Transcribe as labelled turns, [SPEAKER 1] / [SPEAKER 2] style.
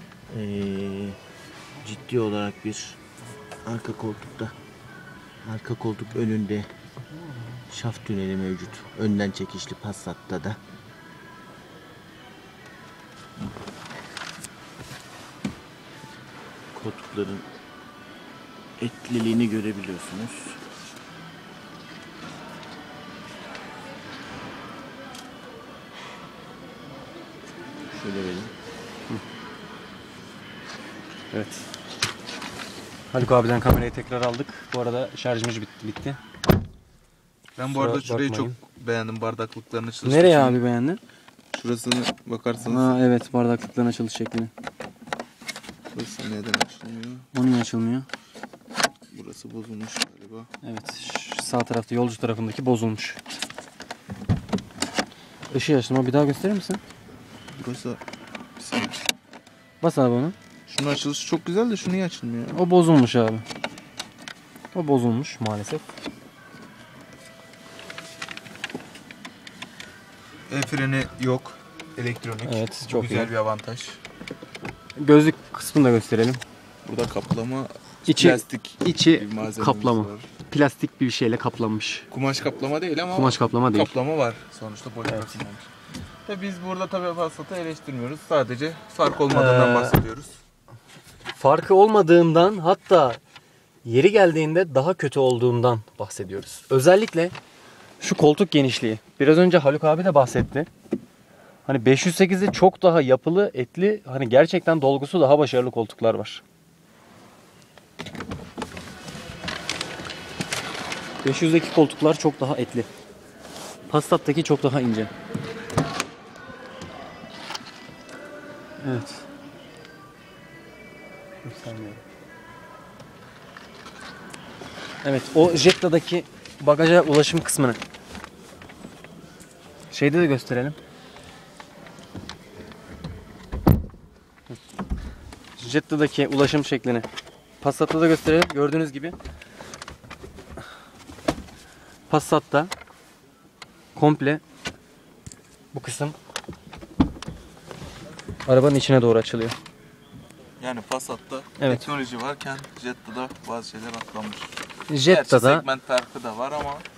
[SPEAKER 1] Ee, ciddi olarak bir arka koltukta arka koltuk önünde şaft tüneli mevcut. Önden çekişli Passat'ta da. Koltukların etliliğini görebiliyorsunuz. Şöyle verelim.
[SPEAKER 2] Evet. Haluk abiden kamerayı tekrar aldık. Bu arada şarjımız bitti. bitti.
[SPEAKER 3] Ben bu arada
[SPEAKER 2] Kusura
[SPEAKER 3] şurayı
[SPEAKER 2] bakmayın.
[SPEAKER 3] çok beğendim bardaklıkların açılışı.
[SPEAKER 2] Nereye abi beğendin?
[SPEAKER 3] Şurasını bakarsanız
[SPEAKER 2] Ha evet bardaklıkların açılış şeklini.
[SPEAKER 3] burası neden açılmıyor?
[SPEAKER 2] O niye açılmıyor?
[SPEAKER 3] Burası bozulmuş galiba.
[SPEAKER 2] Evet şu sağ tarafta yolcu tarafındaki bozulmuş. Işığı açtım ama bir daha gösterir misin?
[SPEAKER 3] Burası bir saniye.
[SPEAKER 2] Bas abi onu.
[SPEAKER 3] Şunun açılışı çok güzel de şu niye açılmıyor?
[SPEAKER 2] O bozulmuş abi. O bozulmuş maalesef.
[SPEAKER 3] El freni yok. Elektronik.
[SPEAKER 2] Evet,
[SPEAKER 3] Bu
[SPEAKER 2] çok
[SPEAKER 3] güzel
[SPEAKER 2] iyi.
[SPEAKER 3] bir avantaj.
[SPEAKER 2] Gözlük kısmını da gösterelim.
[SPEAKER 3] Burada kaplama
[SPEAKER 2] İçi-
[SPEAKER 3] plastik
[SPEAKER 2] içi
[SPEAKER 3] bir malzememiz
[SPEAKER 2] kaplama.
[SPEAKER 3] var.
[SPEAKER 2] Plastik bir şeyle kaplanmış.
[SPEAKER 3] Kumaş kaplama değil ama
[SPEAKER 2] Kumaş kaplama değil.
[SPEAKER 3] kaplama var. Sonuçta polimer
[SPEAKER 2] Evet.
[SPEAKER 3] Tabii biz burada tabii Passat'ı eleştirmiyoruz. Sadece fark olmadığından
[SPEAKER 2] Ee,
[SPEAKER 3] bahsediyoruz.
[SPEAKER 2] Farkı olmadığından hatta yeri geldiğinde daha kötü olduğundan bahsediyoruz. Özellikle şu koltuk genişliği. Biraz önce Haluk abi de bahsetti. Hani 508'de çok daha yapılı, etli, hani gerçekten dolgusu daha başarılı koltuklar var. 500'deki koltuklar çok daha etli. Passat'taki çok daha ince. Evet. Evet o Jetta'daki bagaja ulaşım kısmını. Şeyde de gösterelim. Jetta'daki ulaşım şeklini. Passat'ta da gösterelim. Gördüğünüz gibi Passat'ta komple bu kısım arabanın içine doğru açılıyor.
[SPEAKER 3] Yani Passat'ta
[SPEAKER 2] Evet.
[SPEAKER 3] teknoloji varken Jetta'da bazı şeyler atlanmış.
[SPEAKER 2] Jetta'da
[SPEAKER 3] Gerçi segment farkı da var ama